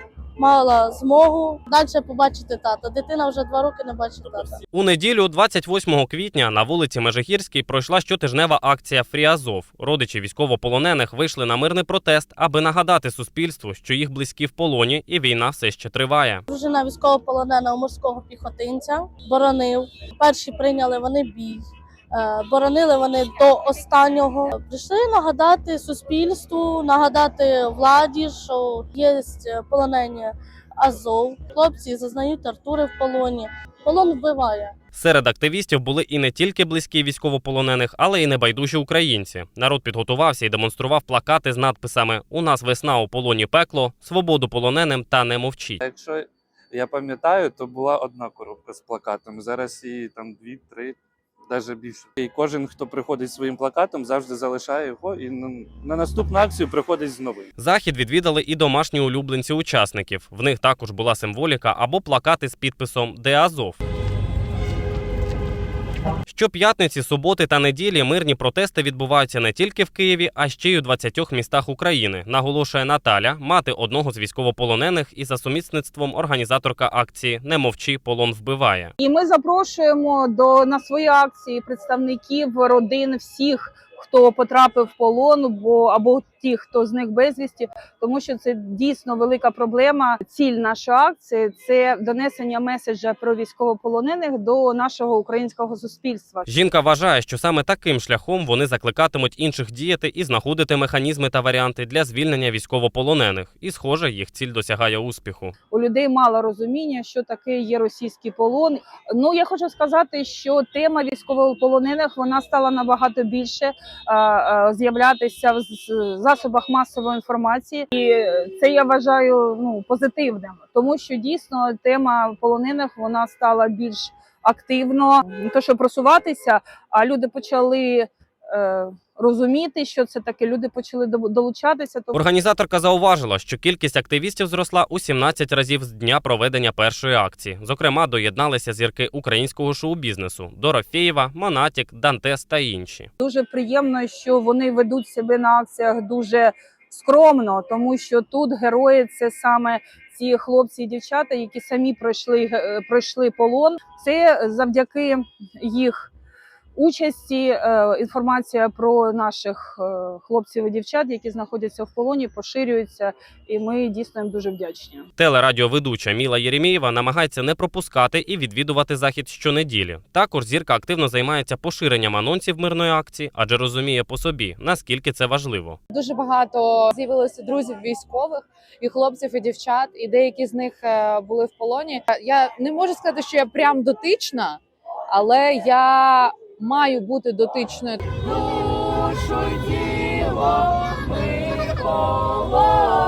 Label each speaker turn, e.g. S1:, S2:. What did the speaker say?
S1: мала змогу далі побачити тата. Дитина вже два роки не бачить тата.
S2: У неділю, 28 квітня, на вулиці Межигірській пройшла щотижнева акція Фрі Азов. Родичі військовополонених вийшли на мирний протест, аби нагадати суспільству, що їх близькі в полоні, і війна все ще триває.
S1: Дружина військовополоненого морського піхотинця боронив. Перші прийняли вони бій. Е, Боронили вони до останнього. Прийшли нагадати суспільству, нагадати владі, що є полонені Азов. Хлопці зазнають тортури в полоні. Полон вбиває.
S2: Серед активістів були і не тільки близькі військовополонених, але й небайдужі українці. Народ підготувався і демонстрував плакати з надписами У нас весна у полоні пекло, свободу полоненим та не мовчіть.
S3: Якщо я пам'ятаю, то була одна коробка з плакатом. Зараз її там дві, три, навіть більше. І кожен, хто приходить своїм плакатом, завжди залишає його і на, на наступну акцію приходить з новим.
S2: Захід відвідали і домашні улюбленці учасників. В них також була символіка або плакати з підписом Де Азов. Щоп'ятниці, суботи та неділі мирні протести відбуваються не тільки в Києві, а ще й у 20 містах України, наголошує Наталя, мати одного з військовополонених і за сумісництвом організаторка акції Не мовчи, полон вбиває.
S4: І ми запрошуємо до на свої акції представників родин всіх, хто потрапив в полон, бо або ті, хто з них безвісті, тому що це дійсно велика проблема. Ціль нашої акції це донесення меседжа про військовополонених до нашого українського суспільства.
S2: Жінка вважає, що саме таким шляхом вони закликатимуть інших діяти і знаходити механізми та варіанти для звільнення військовополонених. І, схоже, їх ціль досягає успіху.
S4: У людей мало розуміння, що таке є російський полон. Ну я хочу сказати, що тема військовополонених вона стала набагато більше з'являтися в з- засобах масової інформації, і це я вважаю ну позитивним, тому що дійсно тема полонених вона стала більш активно, не то що просуватися, а люди почали. Е, розуміти, що це таке, люди почали до- долучатися. Тобто
S2: Організаторка зауважила, що кількість активістів зросла у 17 разів з дня проведення першої акції. Зокрема, доєдналися зірки українського шоу-бізнесу Дорофєєва, Монатік, Дантес та інші.
S4: дуже приємно, що вони ведуть себе на акціях дуже скромно, тому що тут герої це саме ці хлопці і дівчата, які самі пройшли пройшли полон. Це завдяки їх участі. е, Інформація про наших е, хлопців і дівчат, які знаходяться в полоні, поширюється, і ми дійсно їм дуже вдячні.
S2: Телерадіоведуча Міла Єремєєва намагається не пропускати і відвідувати захід щонеділі. Також зірка активно займається поширенням анонсів мирної акції, адже розуміє по собі, наскільки це важливо.
S5: Дуже багато з'явилося друзів військових і хлопців, і дівчат, і деякі з них е, були в полоні. Я не можу сказати, що я прям дотична, але я маю бути дотичною.